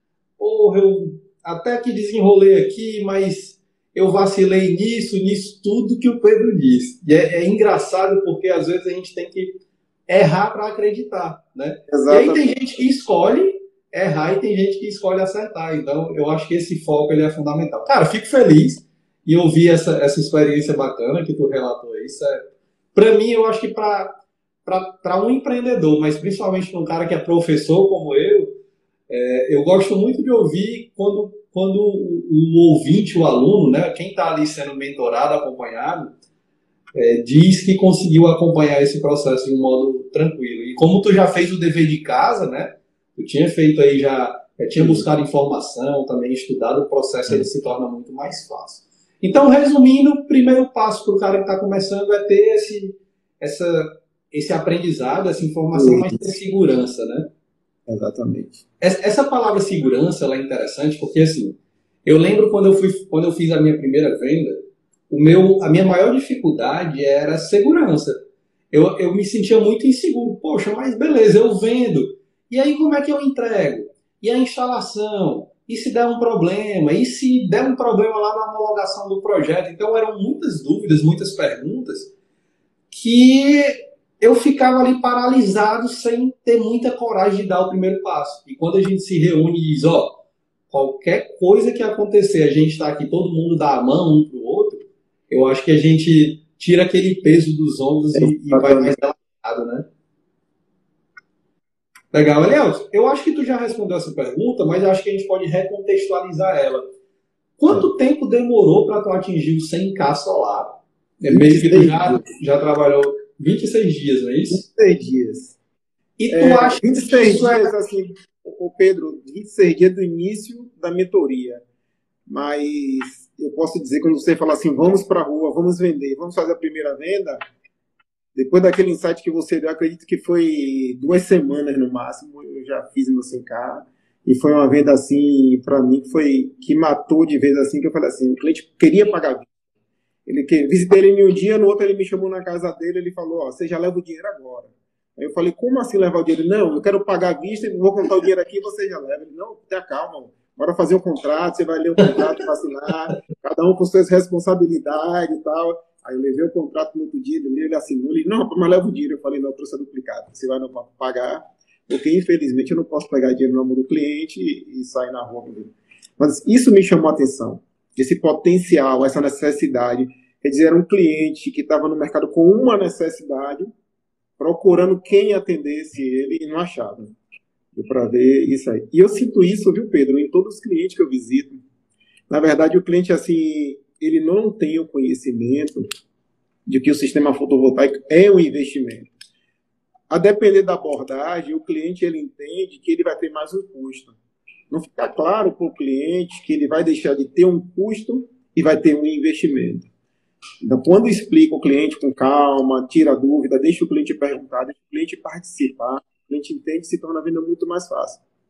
porra, eu até que desenrolei aqui, mas eu vacilei nisso, nisso tudo que o Pedro disse. E é, é engraçado porque às vezes a gente tem que errar para acreditar, né? Exatamente. E aí tem gente que escolhe errar e tem gente que escolhe acertar. Então eu acho que esse foco ele é fundamental. Cara, fico feliz e ouvir essa, essa experiência bacana que tu relatou aí. Isso é, para mim, eu acho que para um empreendedor, mas principalmente para um cara que é professor como eu, é, eu gosto muito de ouvir quando quando o, ouvinte, o aluno, né, quem está ali sendo mentorado, acompanhado, é, diz que conseguiu acompanhar esse processo de um modo tranquilo. E como tu já fez o dever de casa, né, tu tinha feito aí já, já tinha buscado informação, também estudado, o processo ele se torna muito mais fácil. Então, resumindo, o primeiro passo para o cara que está começando é ter esse, essa, esse aprendizado, essa informação, mas ter segurança, né? Exatamente. Essa palavra segurança ela é interessante porque assim, eu lembro quando eu fui quando eu fiz a minha primeira venda, o meu a minha maior dificuldade era segurança. Eu, eu me sentia muito inseguro. Poxa, mas beleza, eu vendo. E aí como é que eu entrego? E a instalação? E se der um problema? E se der um problema lá na homologação do projeto? Então eram muitas dúvidas, muitas perguntas que eu ficava ali paralisado sem ter muita coragem de dar o primeiro passo. E quando a gente se reúne e diz, ó, qualquer coisa que acontecer, a gente está aqui, todo mundo dá a mão um pro outro, eu acho que a gente tira aquele peso dos ombros e, e vai mais relaxado, né? Legal, Eliel, eu acho que tu já respondeu essa pergunta, mas acho que a gente pode recontextualizar ela. Quanto tempo demorou para tu atingir o 100k solar? É mesmo que tu já, já trabalhou 26 dias, não é isso? 26 dias. E tu é, acha 26 que isso é dias, é... assim, o Pedro, 26 dias do início da mentoria. Mas eu posso dizer, quando você fala assim, vamos para a rua, vamos vender, vamos fazer a primeira venda, depois daquele insight que você deu, acredito que foi duas semanas no máximo, eu já fiz meu 100K. E foi uma venda assim, para mim, que foi que matou de vez assim, que eu falei assim, o cliente queria pagar ele que visitei ele em um dia, no outro ele me chamou na casa dele, ele falou, ó, você já leva o dinheiro agora. Aí eu falei, como assim levar o dinheiro? Não, eu quero pagar a vista, vou contar o dinheiro aqui, você já leva. Ele, não, tenha calma, bora fazer um contrato, você vai ler o contrato assinar, cada um com suas responsabilidades e tal. Aí eu levei o contrato no outro dia, ele, ele assinou, ele, não, mas leva o dinheiro. Eu falei, não, eu trouxe a duplicado, você vai não pagar, porque infelizmente eu não posso pegar dinheiro no nome do cliente e, e sair na rua. Mas isso me chamou a atenção esse potencial, essa necessidade. Quer dizer, era um cliente que estava no mercado com uma necessidade, procurando quem atendesse ele e não achava. Para ver isso aí. E eu sinto isso, viu, Pedro, em todos os clientes que eu visito. Na verdade, o cliente, assim, ele não tem o conhecimento de que o sistema fotovoltaico é um investimento. A depender da abordagem, o cliente ele entende que ele vai ter mais um custo não fica claro para o cliente que ele vai deixar de ter um custo e vai ter um investimento. Então, quando explica o cliente com calma, tira a dúvida, deixa o cliente perguntar, deixa o cliente participar, o cliente entende, se torna a venda muito mais fácil.